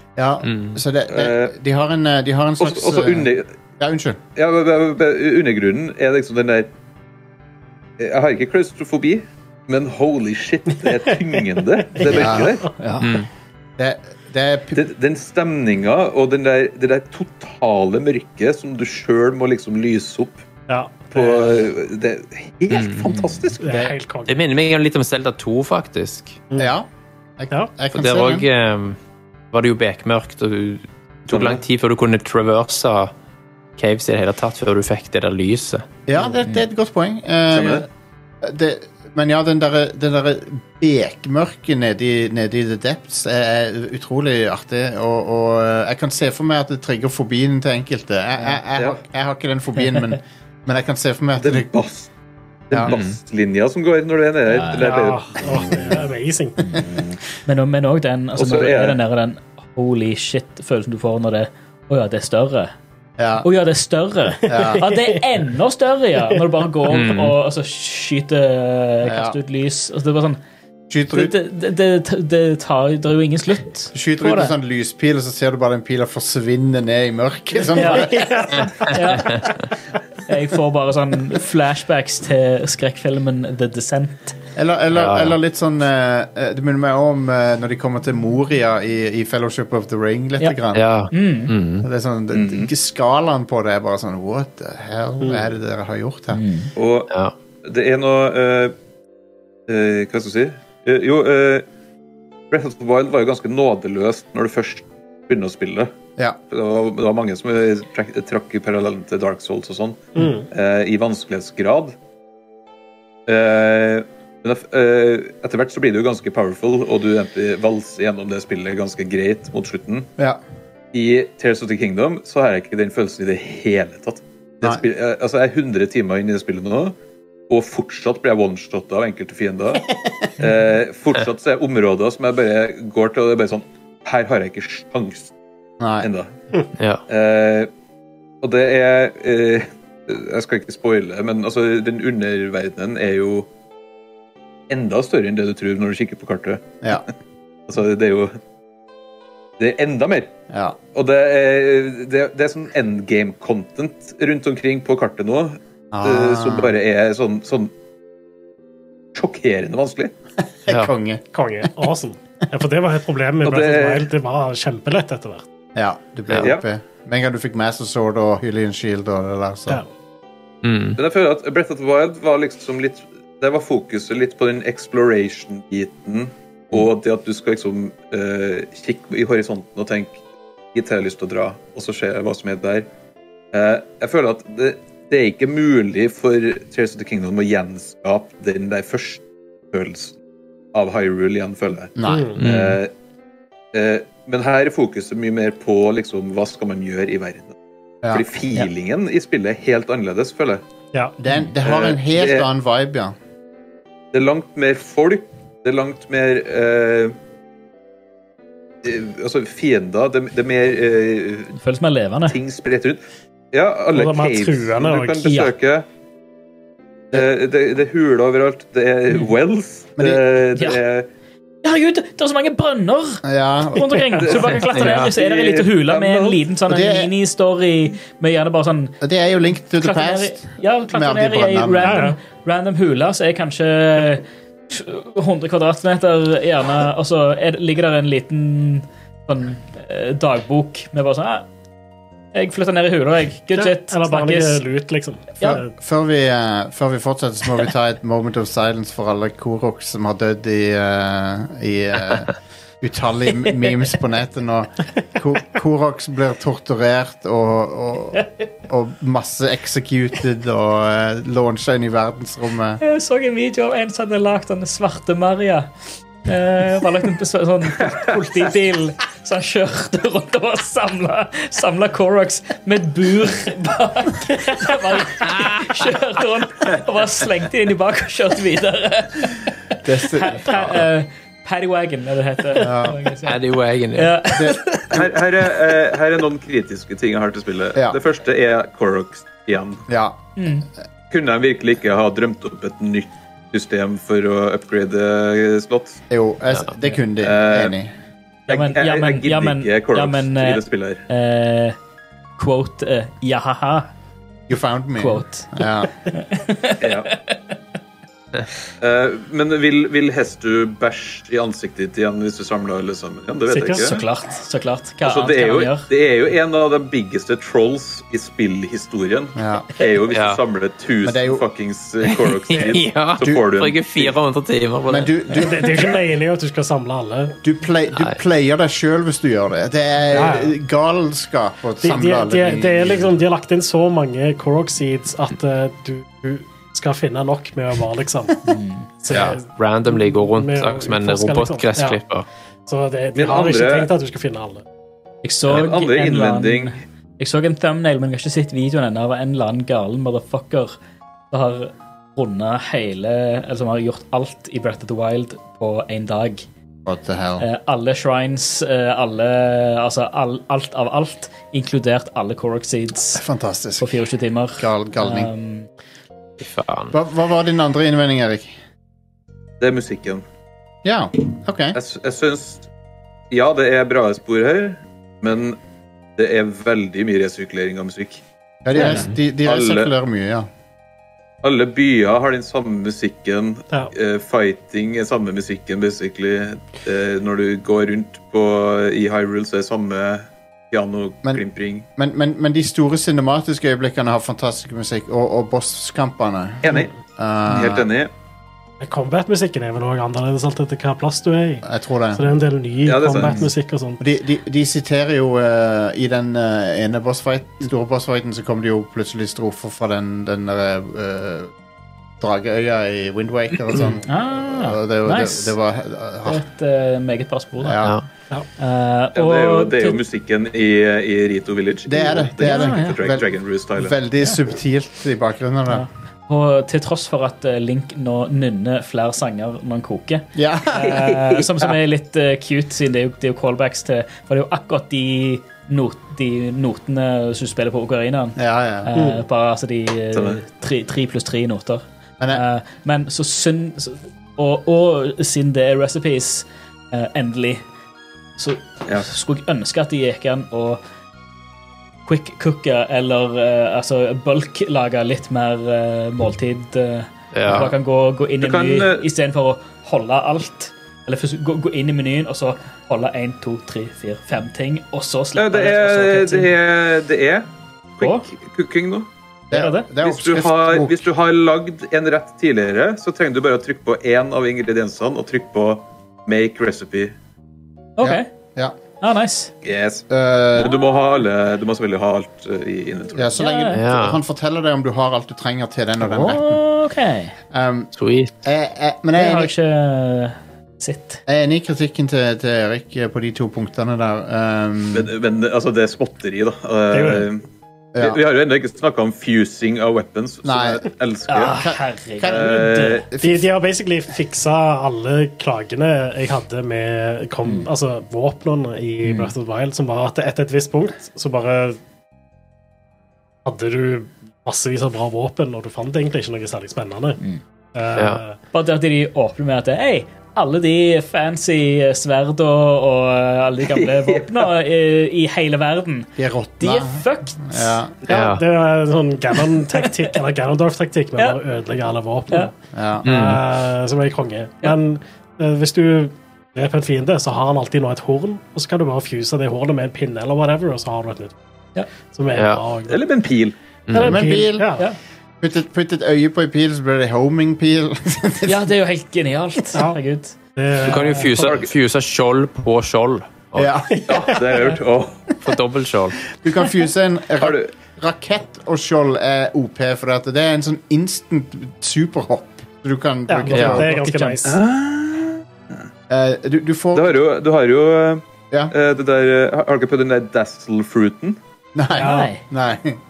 ja. Så det, det, de, har en, eh, de har en Mm. Og så- slags og så eh, under, Ja, unnskyld. Ja, men- men- men undergrunnen er liksom den der eh, Jeg har ikke klaustrofobi, men holy shit, det er tyngende, det mørket der. Det, det er p- Den, den stemninga og den der, det der totale mørket som du sjøl må liksom lyse opp ja. Mm. på Det er helt fantastisk. Det er helt konge. Det minner meg litt om Zelda 2, faktisk. Ja. Jeg, Ja. jeg For kan der se òg den. var det jo bekmørkt, og det tok lang tid før du kunne traverse caves i det hele tatt, før du fikk det der lyset. Ja, det, det er et godt poeng. Eh, Stemmer det? det, men ja, den derre der bekmørket nedi, nedi the depths er, er utrolig artig, og, og eh, jeg kan se for meg at det trigger fobien til enkelte. Jeg, jeg, jeg, har, jeg har ikke den fobien, men, men jeg kan se for meg at Den det bass Ja. den basslinja som går når du er nede der. det er Ja, bare- åh, det er amazing. Men men òg den, altså, Og så når det er- er den, der, den holy shit-følelsen du får når det Å ja, det er større. ja, Å ja, det er større. Ja, det er enda større, ja! Når du bare går opp og altså, skyter, eh, kaster ut lys. Altså, det er bare sånn skyter Det, ut, det, det, det, det, tar, det er jo ingen slutt. skyter på ut det. en sånn lyspil, og så ser du bare den pila forsvinne ned i mørket. Sånn, Ja. bare, Ja. Jeg får bare sånn flashbacks til skrekkfilmen The Descent. Eller, eller, Ja, ja. eller litt sånn eh, eh, Det minner meg om eh, når de kommer til Moria i, i Fellowship of the Ring. Litt Ja. grann. Ja. Det er sånn, det, det- Skalaen på det er bare sånn What the hell er det dere har gjort her? Og Ja. det er noe eh, eh, Hva skal jeg si? Eh, jo, eh, Breath of the Wild var jo ganske nådeløst når du først begynner å spille. Ja. For Det var, det var mange Mm. som eh, trakk, trakk i parallellen til Dark Souls og sånn, eh, i vanskelighetsgrad. Eh, men ef- eh, etter hvert så blir du jo ganske powerful, og du egentlig valser gjennom det spillet ganske greit mot slutten. Ja. I Tears of the Kingdom så har jeg ikke den følelsen i det hele tatt. Det Nei. spill, eh, altså Jeg er 100 timer inn i det spillet nå, og fortsatt blir jeg one-shotta av enkelte fiender. Eh, fortsatt så er det områder som jeg bare går til, og det er bare sånn Her har jeg ikke sjans Nei. ennå. Ja. Eh, og det er eh, Jeg skal ikke spoile, men altså, den underverdenen er jo enda større enn det du tror når du kikker på kartet. Ja. Altså, det er jo Det er enda mer. ja. Og det er, det, det er sånn endgame-content rundt omkring på kartet nå eh, som bare er sånn, sånn sjokkerende vanskelig. Ja. Konge. Konge. Awesome. Ja, for det var et problem med Og Breath of det- the Wild. Det var kjempelett etter hvert. Ja, du ble Ja. oppe. Med en gang du fikk Master Sword og Hylian Shield og det der, så Ja. Mm. Men jeg føler at Breath of the Wild var liksom litt Der var fokuset litt på den exploration-biten. Og det at du skal liksom eh, kikke i horisonten og tenke Hit har jeg lyst til å dra, og så ser jeg hva som er der. Eh, jeg føler at det, det er ikke mulig for Tears of the Kingdom å gjenskape den der første følelsen av Hyrule igjen, føler jeg. Nei. Mm. Mm. Eh, eh, men her er fokuset mye mer på liksom, hva skal man gjøre i verden. Ja. Fordi feelingen i spillet er helt annerledes, føler jeg. Ja. Det, er en- det har en Eh, helt det- annen vibe, ja. Det er langt mer folk. Det er langt mer eh, eh, Altså fiender. Det, det er mer eh, Det føles mer levende. ting spredt rundt. Ja, alle Og det er mer cavesene truende du og- kan ja. besøke. Eh, det, det er huler overalt. Det er wells. Men Det, det Mm. Ja. er Herregud, det er så mange brønner Ja, rundt omkring! Så du bare kan klatre ned, så er det en liten hule med en liten sånn Og det- mini-story med gjerne bare sånn og det er jo Link to the klatre ned i- Past. Ja, klatre Med de ned i ei brønnene. Ja, ja. random, random hule som er kanskje 100 kvadratmeter, gjerne, og så er, det- ligger der en liten sånn eh, dagbok med bare sånn «Ah, Jeg flytter ned i hula, jeg. Good shit. Eller bare Snakkes. noe lut, liksom. Ja. For- Før vi, eh, før vi fortsetter, så må vi ta et moment of silence for alle Korok som har dødd i, eh, i eh, utallige m- memes på nettet nå. Ko- Korok blir torturert og, og, og masse executed og uh, launcha inn i verdensrommet. Jeg så en video av en som hadde lagd den svarte Maria. Eh, bare lagt en bes- sånn politibil Så han kjørte rundt og samla Samla Corox med et bur bak. Han bare kjørte rundt og bare slengte inn i bak og kjørte videre. Det, er så- Pa, eh, Paddywagon, er det det heter. Er det jo egentlig Ja. her, her, er, eh, her er noen kritiske ting jeg har til spillet. Ja. Det første er Korox igjen. ja. Kunne jeg virkelig ikke ha drømt opp et nytt system for å upgrade eh, slott? Jo, jeg, s- det kunne de. Eh, Enig. Ja, men- jeg, ja, jeg, men- jeg gidder ja, men- ikke Korox ja, men, i eh, det spillet her. Eh, quote eh, jahaha. You found me. Quote. Ja. Ja. Eh, men vil, vil Hestu bæsje i ansiktet ditt igjen hvis du samler alle sammen? igjen? Det vet Sikkert, jeg Så ikke. klart. så klart Hva Altså, annet det, er kan jo, man gjøre? det er jo en av de biggeste trolls i spillhistorien. Ja. Det er jo Hvis Ja. du samler 1000 det er jo- fuckings eh, Koroks dit, Ja, så får du bruker en 400 timer på Men det. du, du, Det, det er jo ikke meningen at du skal samle alle. du, play, du Nei. player deg sjøl hvis du gjør det. Det er Ja, ja. galskap å De, de, samle alle de, det er i- liksom, de har lagt inn så mange Korok seeds at eh, du, du skal finne nok med å være, liksom. Så, Randomly går rundt Med å akkurat som en utforske, liksom. robotgressklipper. så det, de Men har ikke andre- tenkt at du skal finne alle. Jeg så En andre en eller annen- innvending Jeg så en thumbnail, men jeg har ikke sett videoen ennå, av en eller annen galen motherfucker som har rundet hele Eller som har gjort alt i Breath of the Wild på én dag. What the hell? Eh, alle shrines, eh, alle Altså all, alt av alt, inkludert alle Korok Seeds Fantastisk. på 24 timer. Gal, galning. Um, Fy faen. Hva, hva var din andre innvending, Erik? Det er musikken. Ja, OK. Jeg, s- jeg syns Ja, det er bra spor her, men det er veldig mye resirkulering av musikk. Ja, de, res- de, de Alle- resirkulerer mye, ja. Alle byer har den samme musikken. Ja. Eh, fighting er samme musikken, basically. Eh, når du går rundt på, i Hyrule, så er det samme Men- pianoklimpring. Men, men, men de store cinematiske øyeblikkene har fantastisk musikk, og, og bosskampene. Enig. Eh, Mm. Helt enig. Combat-musikken er vel også annerledes alt etter hva plass du er i. Jeg tror Så det. det er en del ny Ja, det er sant. combat-musikk og sånt. De, de, de siterer jo eh, I den eh, ene bossfight, store bossfighten så kom det jo plutselig strofer fra den, den der, eh, Drageøya i Windwaker og sånn. Ah, Og det, var- nice. det, det var hardt. Et eh, meget bra spor. Da. Ja. Eh, Ja, det, er jo, og det er jo til- musikken i, i Rito Village. Det er det. det, er Ja, det. ja. Drag, Vel- Dragon Roost-stylen. Veldig subtilt i bakgrunnen. Da. Og til tross for at eh, Link nå nynner flere sanger når han koker, Ja. eh, som, som er litt eh, cute, siden det er, jo, det er jo callbacks til For det er jo akkurat de, not, de notene som spiller på okarinaen. ja, ja. Eh, bare altså de eh, Stemmer. tre, tre pluss tre noter. Men jeg, Eh, men så synd så- og, og siden det er recipes, eh, endelig, så Ja. skulle jeg ønske at de gikk an å quick cooke eller eh, altså bulk-lage litt mer eh, måltid. eh, Ja. At man kan gå, gå inn Du i kan, menyen eh, istedenfor å holde alt. Eller først gå, gå inn i menyen og så holde én, to, tre, fire, fem ting, og så Ja, slippe det er, og så det cutscene. er, det er quick cooking nå. det, er det. det er Oh, Hvis du, har, oppskriftbok. hvis du har lagd en rett tidligere, så trenger du bare å trykke på én av ingrediensene og trykke på make recipe. OK. Ja. Ah, nice. Yes. Eh, Men du må ha alle, du må selvfølgelig ha alt eh, i inventory. ja, så lenge du, Ja. Han forteller deg om du har alt du trenger til den og den retten. OK. Um, Sweet. jeg, jeg, men Det jeg er har enig- jeg ikke sett. jeg er enig i kritikken til, til Erik eh, på de to punktene der. Um, Men, men altså, det er småtteri, da. er jo Eh, vi, ja. vi har jo ennå ikke snakka om fusing av weapons, som Nei. jeg elsker. herregud. Eh, De, de har basically fiksa alle klagene jeg hadde med kom, altså, våpnene i Breath of the Wild, som var at etter et visst punkt så bare hadde du massevis av bra våpen, og du fant egentlig ikke noe særlig spennende. Eh, Ja. Bare det at de åpner med at Hei, alle de fancy sverd og, og eh, alle de gamle våpnene eh, i, i hele verden, de er de råtne. er fucked. Ja. Ja. Det er en sånn Ganon-taktikk, eller Ganondorf-taktikk, men Ja. bare ødelegge alle våpnene. Ja. Ja. eh, som er konge. Ja. Men eh, hvis du dreper en fiende, så har han alltid nå et horn, og så kan du bare fuse det hornet med en pinne eller whatever, og så har du et nytt. Ja. Som er Ja. bra. og- Eller med en pil. Eller en Med en pil. bil. Ja. Ja. Putt, et, putt et øye på ei pil, så blir det homing-pil. ja, det er jo helt genialt. Ja. Herregud. Du Det, kan jo fuse, fuse skjold på skjold. Og ja. Ja, det har jeg hørt. Åh. Få dobbeltskjold. Du kan fuse en ra Har du- rakett og skjold er OP, for at det er en sånn instant superhopp. Du kan ja, bruke Ja. til å- det er ganske Ja. nice. Eh, du, du får Du har jo, du har jo eh, Ja. eh, det der eh, Har har du ikke prøvd den der Dazzle-fruiten? Nei. Nei. Nei.